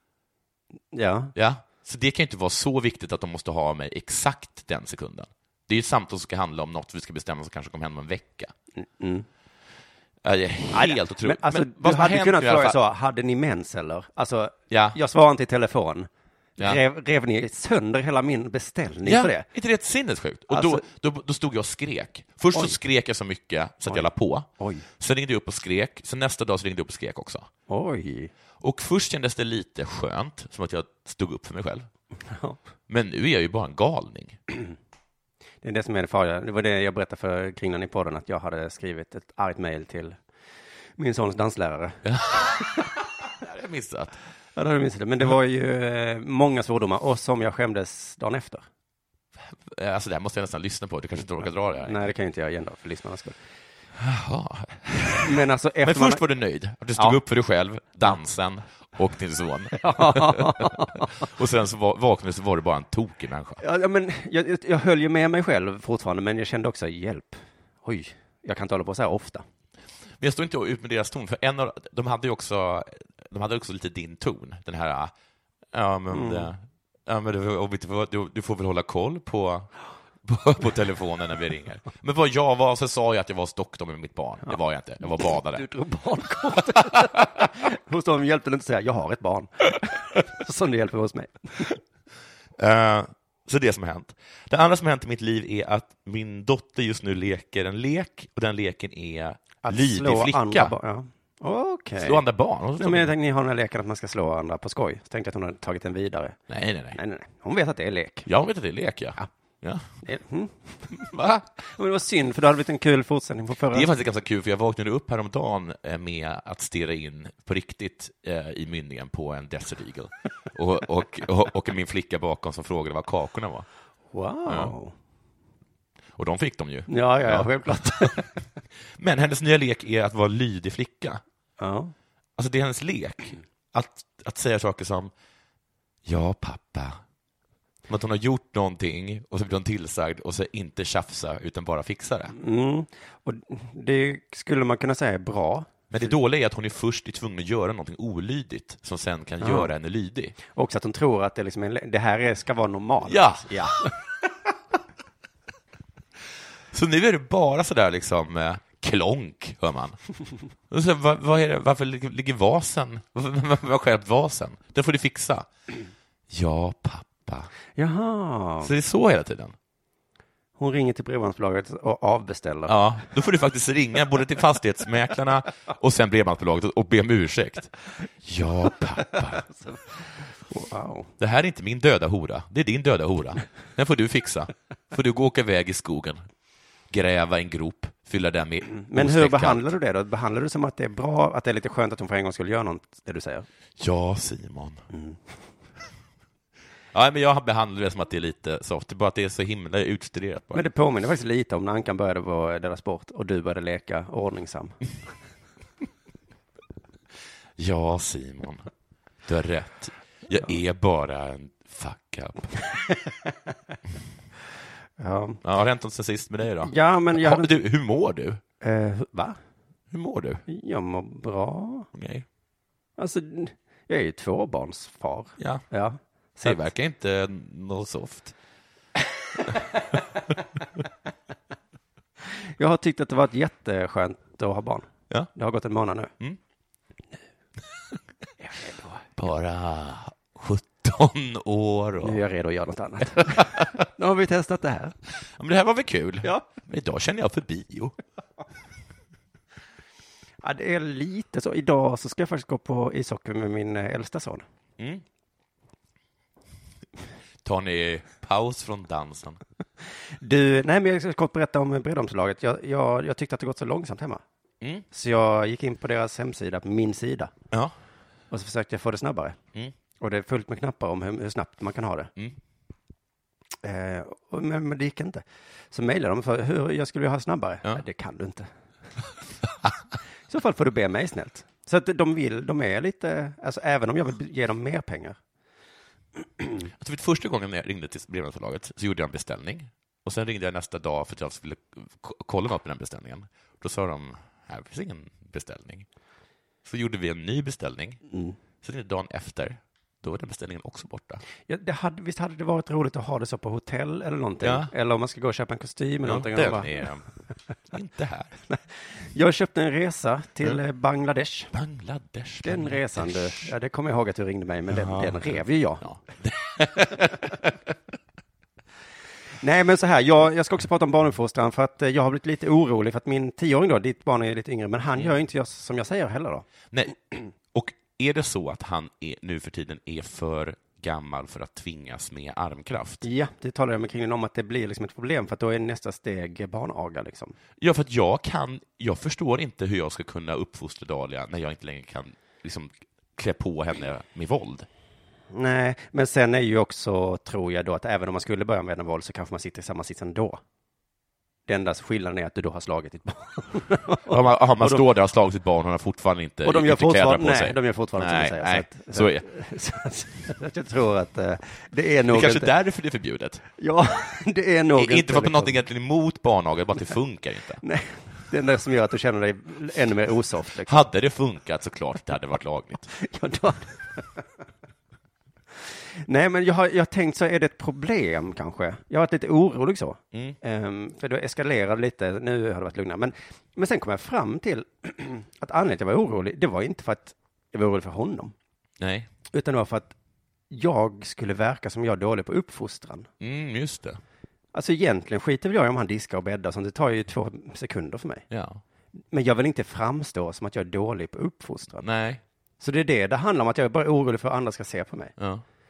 Ja, Ja? Så det kan ju inte vara så viktigt att de måste ha mig exakt den sekunden. Det är ju ett samtal som ska handla om något vi ska bestämma som kanske kommer hända om en vecka. Ja, Det är helt otroligt. Mm. Men, alltså, Men vad du som har hade hänt kunnat nu i alla fråga fall- så, hade ni mens eller? Alltså, Ja. jag svarar inte i telefon. Ja. Rev, rev ni sönder hela min beställning Ja, för det? är inte det ett sinnessjukt? Och Alltså- då, då, då stod jag och skrek. Först så skrek jag så mycket så att jag la på. Oj. Sen ringde jag upp och skrek. Sen nästa dag så ringde jag upp och skrek också. Oj. Och först kändes det lite skönt, som att jag stod upp för mig själv. Ja. Men nu är jag ju bara en galning. Det är det som är det farliga. Det var det jag berättade för Kringlan i podden, att jag hade skrivit ett argt mejl till min sons danslärare. Det har jag missat. Ja, det hade jag missat. Men det var ju eh, många svordomar och som jag skämdes dagen efter. Eh, Alltså, det här måste jag nästan lyssna på. Du kanske inte orkar dra det här. Nej, det kan jag inte göra igen då, för lyssnarnas skull. Men alltså, efter Men man- först var du nöjd. Att Du stod Ja. upp för dig själv, dansen och din son. och sen så va- vaknade du så var du bara en tokig människa. Ja, ja, men jag, jag- jag höll ju med mig själv fortfarande, men jag kände också hjälp. Oj, jag kan inte hålla på så här ofta. Men jag står inte ut med deras ton, för en av, de hade ju också, de hade också lite din ton, den här, ja men, Mm. det, ja, men du, om inte får- du, du får väl hålla koll på, på, på telefonen när vi ringer. Men vad jag var, så sa jag att jag var hos doktorn med mitt barn, det var jag inte, jag var badare. drog barnkortet. hos dem hjälpte det inte att säga, jag har ett barn. Som det hjälper hos mig. Eh, så det som har hänt. Det andra som har hänt i mitt liv är att min dotter just nu leker en lek, och den leken är Att lydig slå flicka. andra barn. Ja. Okej. Slå andra barn? Hon- Ja, men jag tänkte, ni har den här leken att man ska slå andra på skoj. Så tänkte jag att hon hade tagit den vidare. Nej, nej, nej. Nej, nej, nej. Hon vet att det är lek. Jag vet att det är lek, ja. ja. Det- Mm. Va? Men det var synd, för det hade blivit en kul fortsättning på förra. Det är faktiskt ganska kul, för jag vaknade upp häromdagen eh, med att stirra in på riktigt eh, i mynningen på en Desert Eagle. Och, och, och, och min flicka bakom som frågade var kakorna var. Wow. Och de fick de ju. Ja, ja, ja, självklart. Men hennes nya lek är att vara lydig flicka. ja. Alltså det är hennes lek. Att, att säga saker som ”Ja, pappa”. Som att hon har gjort någonting och så blir hon tillsagd och så inte tjafsa utan bara fixa det. Mm. Och det skulle man kunna säga är bra. Men det dåliga är att hon är först är tvungen att göra någonting olydigt som sen kan göra henne lydig. Också att hon tror att det, liksom är, en- det här är- ska vara normalt. Ja. ja. Så nu är det bara sådär liksom eh, klonk, hör man. Och så, vad, vad är det, varför lig- ligger vasen? Varför varför har jag stjälpt vasen? Den får du fixa. Ja, pappa. Jaha. Så det är så hela tiden? Hon ringer till bredbandsbolaget och avbeställer. Ja, då får du faktiskt ringa både till fastighetsmäklarna och sen bredbandsbolaget och be om ursäkt. Ja, pappa. Wow. Det här är inte min döda hora. Det är din döda hora. Den får du fixa. Får du gå och åka iväg i skogen, gräva en grop, fylla den med Mm. Men hur ostekt kalk. behandlar du det då? Behandlar du det som att det är bra, att det är lite Mm. skönt att hon för en gång skulle göra något, det du säger? Ja, Simon. Ja, men jag behandlar det som att det är lite soft, det är bara att det är så himla utstuderat. Bara. Men det påminner faktiskt lite om när Ankan började på Della Sport och du började leka ordningsam. Ja, Simon, du har rätt. Jag är bara en fuck up. Ja, Ja, har det hänt något sen sist med dig då? ja men jag... Har, du, hur mår du? Eh, va? Hur mår du? Jag mår bra. Okej. Alltså, jag är ju tvåbarnsfar. Ja. Ja. Det verkar inte något soft. Jag har tyckt att det varit jätteskönt att ha barn. Ja. Det har gått en månad nu. Bara 17 år och... Nu är jag redo att göra något annat. nu har vi testat det här. Ja, men det här var väl kul? Ja. Men idag känner jag för bio. Ja, det är lite så. Idag så ska jag faktiskt gå på ishockey med min eh, äldsta son. Tar ni paus från dansen? Du, nej men jag ska kort berätta om Bredholmslaget. Jag, jag, jag tyckte att det gått så långsamt hemma. Mm. Så jag gick in på deras hemsida, på min sida. Ja. Och så försökte jag få det snabbare. Mm. Och det är fullt med knappar om hur, hur snabbt man kan ha det. Mm. Eh, och, men, men det gick inte. Så mejlade de för hur jag skulle vilja ha det snabbare. Ja. Nej, det kan du inte. I så fall får du be mig snällt. Så att de vill, de är lite, alltså även om jag vill ge dem mer pengar. Jag tror att Alltså, första gången när jag ringde till brevlådsbolaget så gjorde jag en beställning. Och sen ringde jag nästa dag för att jag skulle k- kolla något med den beställningen. Då sa de, här finns ingen beställning. Så gjorde vi en ny beställning. Mm. Sen ringde dagen efter, då var den beställningen också borta. Ja, det hade, visst hade det varit roligt att ha det så på hotell eller någonting? Ja. Eller om man ska gå och köpa en kostym eller någonting. Och den bara- är inte här. Jag köpte en resa till eh, Mm. Bangladesh. Bangladesh. Den Bangladesh. resan du, ja det kommer jag ihåg att du ringde mig, men den, den rev ju jag. Ja. Nej men så här, jag, jag ska också prata om barnuppfostran för att eh, jag har blivit lite orolig för att min tioåring då, ditt barn är lite yngre, men Mm. han gör ju inte jag, som jag säger heller då. Nej. Och är det så att han är, nu för tiden är för gammal för att tvingas med armkraft? Ja, det talade jag med kringen om att det blir liksom ett problem för att då är nästa steg barnaga liksom. Ja, för att jag kan, jag förstår inte hur jag ska kunna uppfostra Dahlia när jag inte längre kan liksom klä på henne med våld. Nej, men sen är ju också, tror jag då, att även om man skulle börja med en våld så kanske man sitter i samma sits ändå. Den enda skillnaden är att du då har slagit ditt barn. Om man, om man de- står där och slagit sitt barn och hon har fortfarande inte, Och de gör inte kläder fortfarande, på sig. nej, de gör fortfarande nej, som du säger. nej, så att- så är det. Så att- så att jag tror att eh, det är nog Det är kanske inte... därför det är förbjudet. Ja, det är nog Inte, inte för att liksom- någonting egentligen är emot barnaga, bara att det funkar inte. Nej, det är det som gör att du känner dig ännu mer osoft. Liksom. Hade det funkat så klart det hade varit lagligt. Ja, då... Nej, men jag har, jag har tänkt så, är det ett problem kanske? Jag har varit lite orolig så. Mm. Ehm, för då eskalerade det lite, nu har det varit lugnare. Men, men sen kom jag fram till att anledningen till att jag var orolig, det var inte för att jag var orolig för honom. Nej, Utan det var för att jag skulle verka som jag är dålig på uppfostran. mm, just det. Alltså egentligen skiter väl jag i om han diskar och bäddar, så det tar ju två sekunder för mig. Ja. Men jag vill inte framstå som att jag är dålig på uppfostran. Nej. Så det är det det handlar om, att jag är bara orolig för vad andra ska se på mig. Ja.